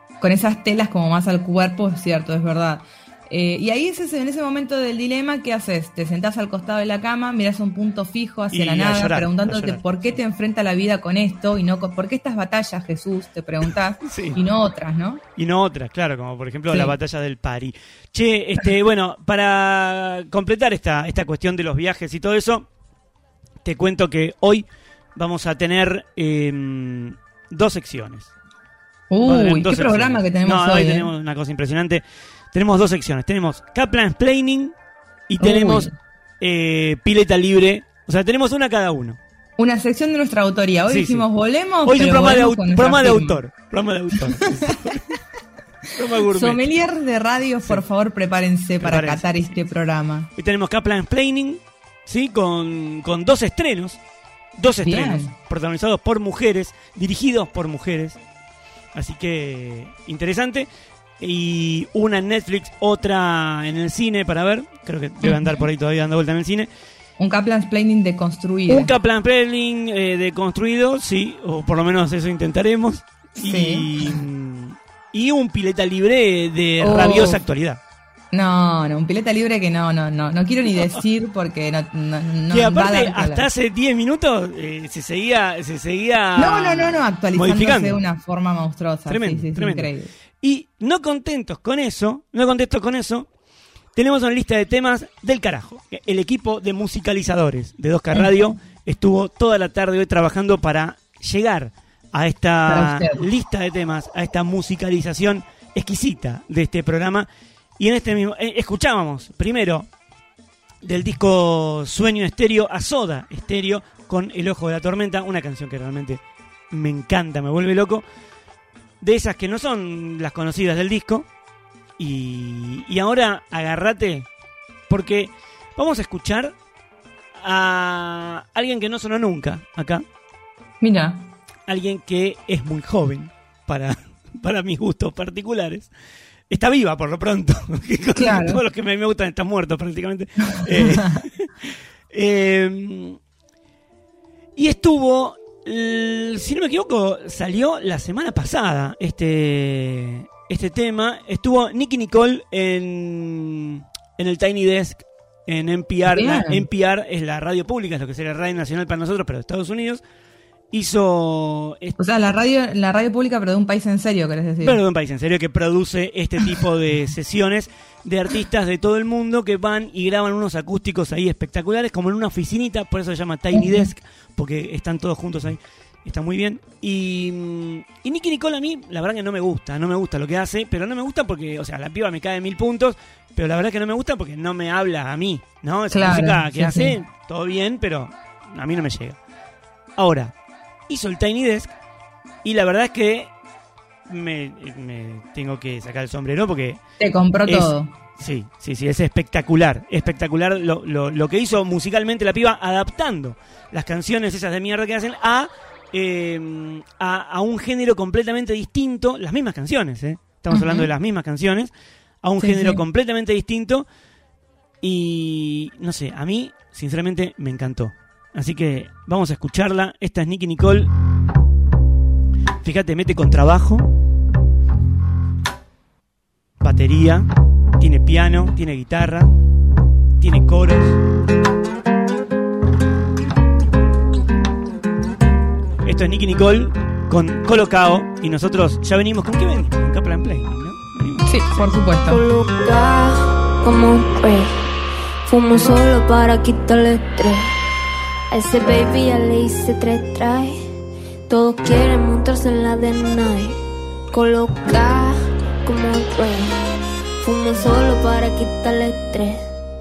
Con esas telas como más al cuerpo, es cierto, es verdad. Eh, y ahí es ese- en ese momento del dilema, ¿qué haces? Te sentás al costado de la cama, mirás un punto fijo hacia Y la nada, llorar, preguntándote por qué te enfrenta la vida con esto y no con, por qué estas batallas, Jesús, te preguntás, Sí. y no otras, ¿no? Y no otras, claro, como por ejemplo Sí. la batalla del Pari. Che, este, bueno, para completar esta, esta cuestión de los viajes y todo eso, te cuento que hoy vamos a tener em, dos secciones. Uy, qué dos programa secciones. que tenemos No, hoy. ¿eh? tenemos una cosa impresionante. Tenemos dos secciones. Tenemos Kaplan Planning y tenemos eh, Pileta Libre. O sea, tenemos una cada uno. Una sección de nuestra autoría. Hoy Sí, dijimos, sí. volemos. Hoy es un pero programa de, volvemos au- con nuestra programa de firma. autor. Programa de autor. programa gourmet. Sommelier de radio, por favor, prepárense para Prepárense, catar este programa. Hoy tenemos Kaplan Planning, ¿sí? Con, con dos estrenos. Dos Bien. estrenos. Protagonizados por mujeres, dirigidos por mujeres. Así que interesante. Y una en Netflix, otra en el cine para ver. Creo que debe andar por ahí todavía dando vuelta en el cine. Un Kaplan Planning deconstruido. Un Kaplan Planning eh, deconstruido, sí, o por lo menos eso intentaremos. Y, Sí. y un pileta libre de Oh. rabiosa actualidad. No, no, un pileta libre que no, no, no, no quiero ni decir porque no, no, no que va a aparte, hasta hace 10 minutos eh, se seguía, se seguía No, no, no, no, actualizándose de una forma monstruosa. Tremendo, sí, sí, increíble. Y no contentos con eso, no contentos con eso, tenemos una lista de temas del carajo. El equipo de musicalizadores de 2K Radio estuvo toda la tarde hoy trabajando para llegar a esta lista de temas, a esta musicalización exquisita de este programa. Y en este mismo, eh, escuchábamos primero del disco Sueño Estéreo a Soda Estéreo con El Ojo de la Tormenta, una canción que realmente me encanta, me vuelve loco. De esas que no son las conocidas del disco. Y, y ahora agárrate, porque vamos a escuchar a alguien que no sonó nunca acá, Mira, alguien que es muy joven para, para mis gustos particulares. Está viva por lo pronto. Claro. Todos los que me, me gustan están muertos prácticamente. Eh, eh, y estuvo, si no me equivoco, salió la semana pasada este, este tema. Estuvo Nicky Nicole en, en el Tiny Desk en NPR. La-. NPR es la radio pública, es lo que sería Radio Nacional para nosotros, pero de Estados Unidos. Hizo o sea, la radio, la radio pública, pero de un país en serio, querés decir. pero de un país en serio que produce este tipo de sesiones de artistas de todo el mundo que van y graban unos acústicos ahí espectaculares, como en una oficinita, por eso se llama Tiny Desk, porque están todos juntos ahí. Está muy bien. Y, mm, y Nicky Nicole a mí, la verdad que no me gusta, no me gusta lo que hace, pero no me gusta porque, o sea, la piba me cae de mil puntos, pero la verdad que no me gusta porque no me habla a mí, ¿no? Esa Claro, música que sí, hace, sí. todo bien, pero a mí no me llega. Ahora, hizo el Tiny Desk y la verdad es que me, me tengo que sacar el sombrero porque Te compró es- todo. sí, sí, sí, es espectacular, espectacular lo, lo- lo que hizo musicalmente la piba adaptando las canciones esas de mierda que hacen a, eh, a, a un género completamente distinto, las mismas canciones, ¿eh? estamos hablando de las mismas canciones, a un Sí, género sí. completamente distinto y no sé, a mí sinceramente me encantó. Así que vamos a escucharla. Esta es Nicky Nicole. Fíjate, mete contrabajo, batería, tiene piano, tiene guitarra, tiene coros. Esto es Nicky Nicole con Colocao y nosotros ya venimos con qué venimos, con Kaplan Play, ¿no? Sí, por supuesto. Coloca como un rey. Fumo solo para quitarle estrés. A ese baby ya le hice tres try. Todos quieren montarse en la de night. Coloca como un. Fumo solo para quitarle estrés.